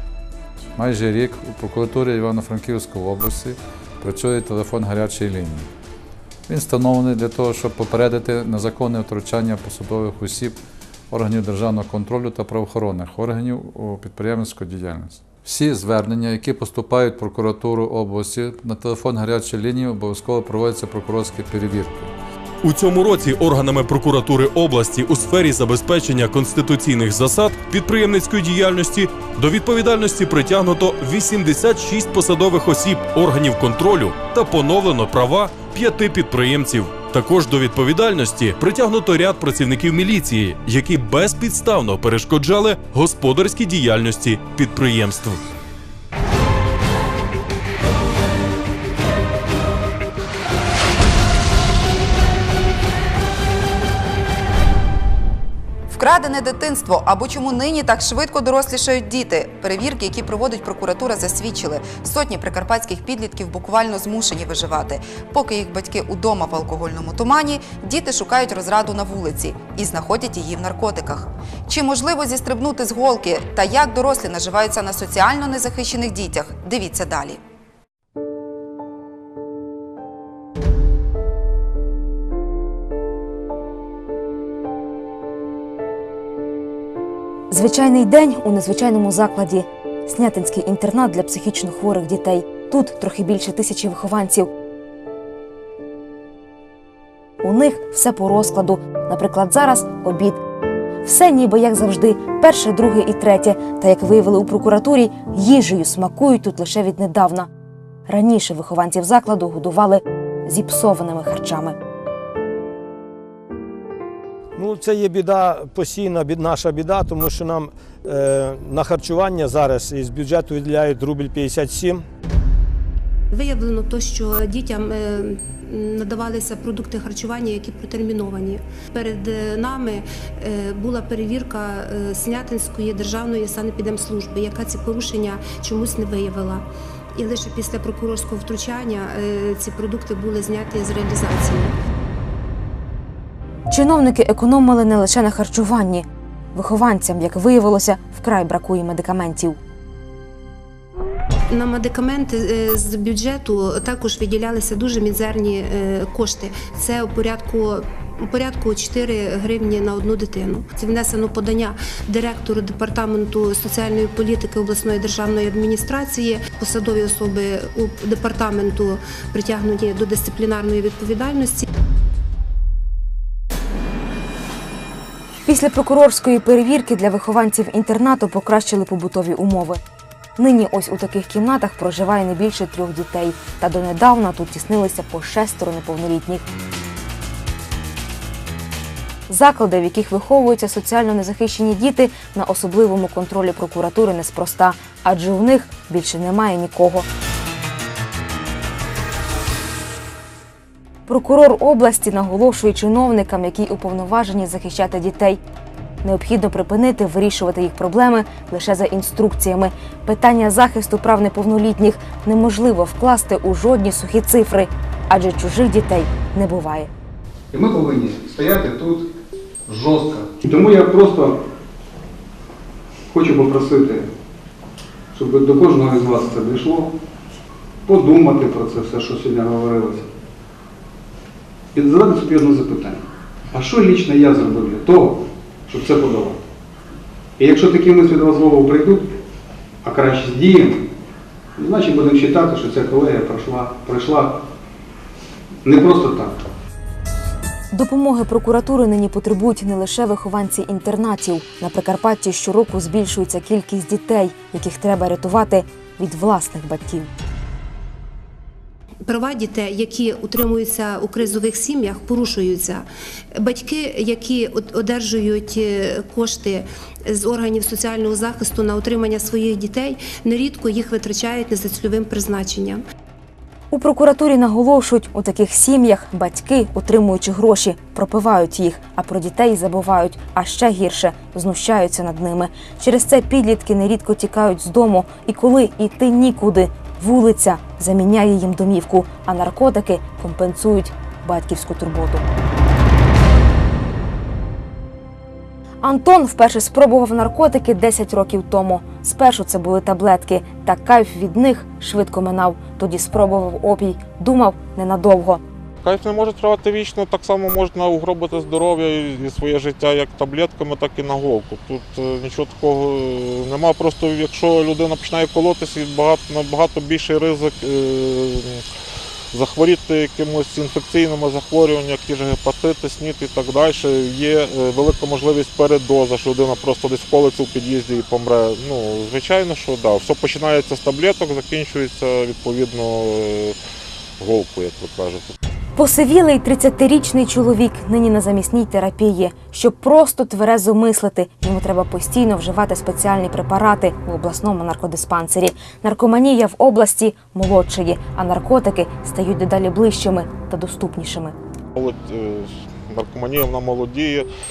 Майже рік у прокуратурі Івано-Франківської області працює телефон гарячої лінії. Він встановлений для того, щоб попередити незаконне втручання посадових осіб, органів державного контролю та правоохоронних органів у підприємницьку діяльність. Всі звернення, які поступають в прокуратуру області на телефон гарячої лінії, обов'язково проводяться прокурорські перевірки. У цьому році органами прокуратури області у сфері забезпечення конституційних засад підприємницької діяльності до відповідальності притягнуто 86 посадових осіб органів контролю та поновлено права п'яти підприємців. Також до відповідальності притягнуто ряд працівників міліції, які безпідставно перешкоджали господарській діяльності підприємств. Вкрадене дитинство або чому нині так швидко дорослішають діти. Перевірки, які проводить прокуратура, засвідчили. Сотні прикарпатських підлітків буквально змушені виживати. Поки їх батьки удома в алкогольному тумані, діти шукають розраду на вулиці і знаходять її в наркотиках. Чи можливо зістрибнути з голки та як дорослі наживаються на соціально незахищених дітях? Дивіться далі. Звичайний день у незвичайному закладі. Снятинський інтернат для психічно хворих дітей. Тут трохи більше тисячі вихованців. У них все по розкладу. Наприклад, зараз обід. Все ніби як завжди, перше, друге і третє. Та як виявили у прокуратурі, їжею смакують тут лише віднедавна. Раніше вихованців закладу годували зіпсованими харчами. Ну, це є біда, постійна наша біда, тому що нам е, на харчування зараз із бюджету виділяють рубль 57. Виявлено то, що дітям е, надавалися продукти харчування, які протерміновані. Перед е, нами е, була перевірка Снятинської державної санепідемслужби, яка ці порушення чомусь не виявила. І лише після прокурорського втручання ці продукти були зняті з реалізації. Чиновники економили не лише на харчуванні. Вихованцям, як виявилося, вкрай бракує медикаментів. На медикаменти е, з бюджету також виділялися дуже мізерні е, кошти. Це у порядку. У порядку 4 гривні на одну дитину. Це внесено подання директору департаменту соціальної політики обласної державної адміністрації. Посадові особи у департаменту притягнуті до дисциплінарної відповідальності. Після прокурорської перевірки для вихованців інтернату покращили побутові умови. Нині ось у таких кімнатах проживає не більше трьох дітей, та донедавна тут тіснилися по шестеро неповнолітніх. Заклади, в яких виховуються соціально незахищені діти, на особливому контролі прокуратури неспроста, адже у них більше немає нікого. Прокурор області наголошує чиновникам, які уповноважені захищати дітей. Необхідно припинити вирішувати їх проблеми лише за інструкціями. Питання захисту прав неповнолітніх неможливо вкласти у жодні сухі цифри, адже чужих дітей не буває. І ми повинні стояти тут жорстко. Тому я просто хочу попросити, щоб до кожного із вас це дійшло, подумати про це все, що сьогодні говорилося. І задати собі одне запитання. А що лічно я зробив для того, щоб це подолати? І якщо такі мислі до вас в прийдуть, а краще з діями, значить будемо вважати, що ця колегія пройшла, пройшла не просто так. Допомоги прокуратури нині потребують не лише вихованці інтернатів. На Прикарпатті щороку збільшується кількість дітей, яких треба рятувати від власних батьків. Права дітей, які утримуються у кризових сім'ях, порушуються. Батьки, які одержують е, кошти з органів соціального захисту на утримання своїх дітей, нерідко їх витрачають не за цільовим призначенням. У прокуратурі наголошують, у таких сім'ях батьки, отримуючи гроші, пропивають їх, а про дітей забувають, а ще гірше знущаються над ними. Через це підлітки нерідко тікають з дому, і коли йти нікуди, вулиця заміняє їм домівку, а наркотики компенсують батьківську турботу. Антон вперше спробував наркотики 10 років тому. Спершу це були таблетки, та кайф від них швидко минав. Тоді спробував опій. Думав ненадовго. Кайф не може тривати вічно, так само можна угробити здоров'я і своє життя як таблетками, так і на голку. Тут е, нічого такого е, нема. Просто якщо людина починає колотися, багато, набагато більший ризик е, захворіти якимось інфекційними захворюваннями, як ті ж гепатити, снід і так далі. Є велика можливість передоза, що людина просто десь колиться у під'їзді і помре. Ну, звичайно, що да, все починається з таблеток, закінчується відповідно голкою, як ви кажете. Посивілий 30-річний чоловік нині на замісній терапії. Щоб просто тверезо мислити, йому треба постійно вживати спеціальні препарати в обласному наркодиспансері. Наркоманія в області молодшої, а наркотики стають дедалі ближчими та доступнішими. От е, наркоманія вона молодіє,